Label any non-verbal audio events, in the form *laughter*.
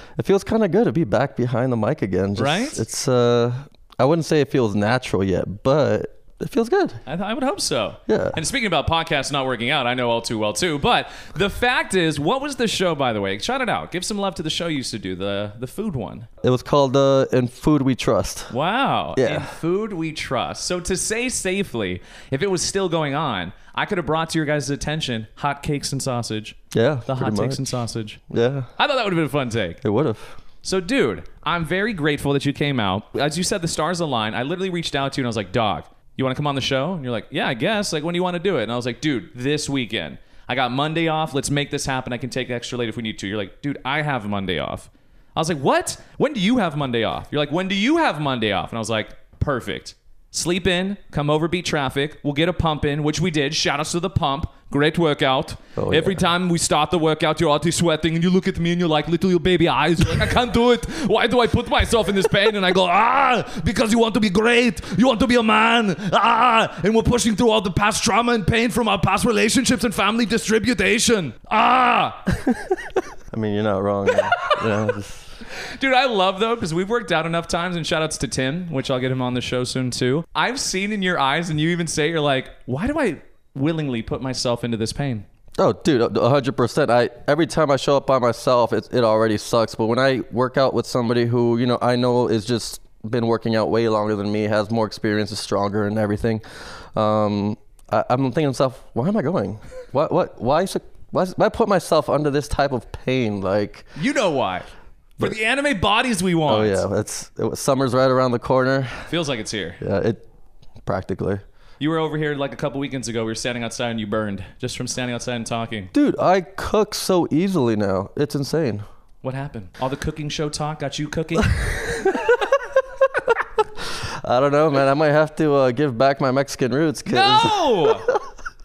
it feels kind of good to be back behind the mic again. Just- Right? It's. Uh, I wouldn't say it feels natural yet, but it feels good. I, th- I would hope so. Yeah. And speaking about podcasts not working out, I know all too well too. But the fact is, what was the show by the way? Shout it out. Give some love to the show you used to do the the food one. It was called uh, "In Food We Trust." Wow. Yeah. In food we trust. So to say safely, if it was still going on, I could have brought to your guys' attention hot cakes and sausage. Yeah, The hot pretty takes much. and sausage. Yeah, I thought that would have been a fun take. it would have. So, dude, I'm very grateful that you came out. As you said, the stars aligned. I literally reached out to you and I was like, dog, you want to come on the show? And you're like, yeah, I guess. Like, when do you want to do it? And I was like, dude, this weekend. I got Monday off. Let's make this happen. I can take extra late if we need to. You're like, dude, I have Monday off. I was like, what? When do you have Monday off? You're like, when do you have Monday off? And I was like, perfect. Sleep in, come over, beat traffic. We'll get a pump in, which we did. Shout outs to the pump. Great workout. Oh, Every yeah. time we start the workout, you're already sweating, and you look at me and you're like, little your baby eyes. You're like, I can't do it. Why do I put myself in this pain? And I go, ah, because you want to be great. You want to be a man. Ah, and we're pushing through all the past trauma and pain from our past relationships and family distribution. Ah. I mean, you're not wrong. man. you know, *laughs* just- Dude, I love though because we've worked out enough times, and shout outs to Tim, which I'll get him on the show soon too. I've seen in your eyes, and you even say you're like, why do I willingly put myself into this pain? Oh, dude, a hundred percent. I every time I show up by myself, it it already sucks. But when I work out with somebody who you know I know is just been working out way longer than me, has more experience, is stronger, and everything, um, I, I'm thinking to myself, why am I going? What what why should why, s- why put myself under this type of pain? Like, You know why? For the anime bodies we want. oh yeah, it's it was, summer's right around the corner. Feels like it's here. Yeah, it practically. You were over here like a couple weekends ago. We were standing outside and you burned just from standing outside and talking. Dude, I cook so easily now. It's insane. What happened? All the cooking show talk got you *laughs* cooking? I don't know, man. I might have to uh, give back my Mexican roots. 'cause- no!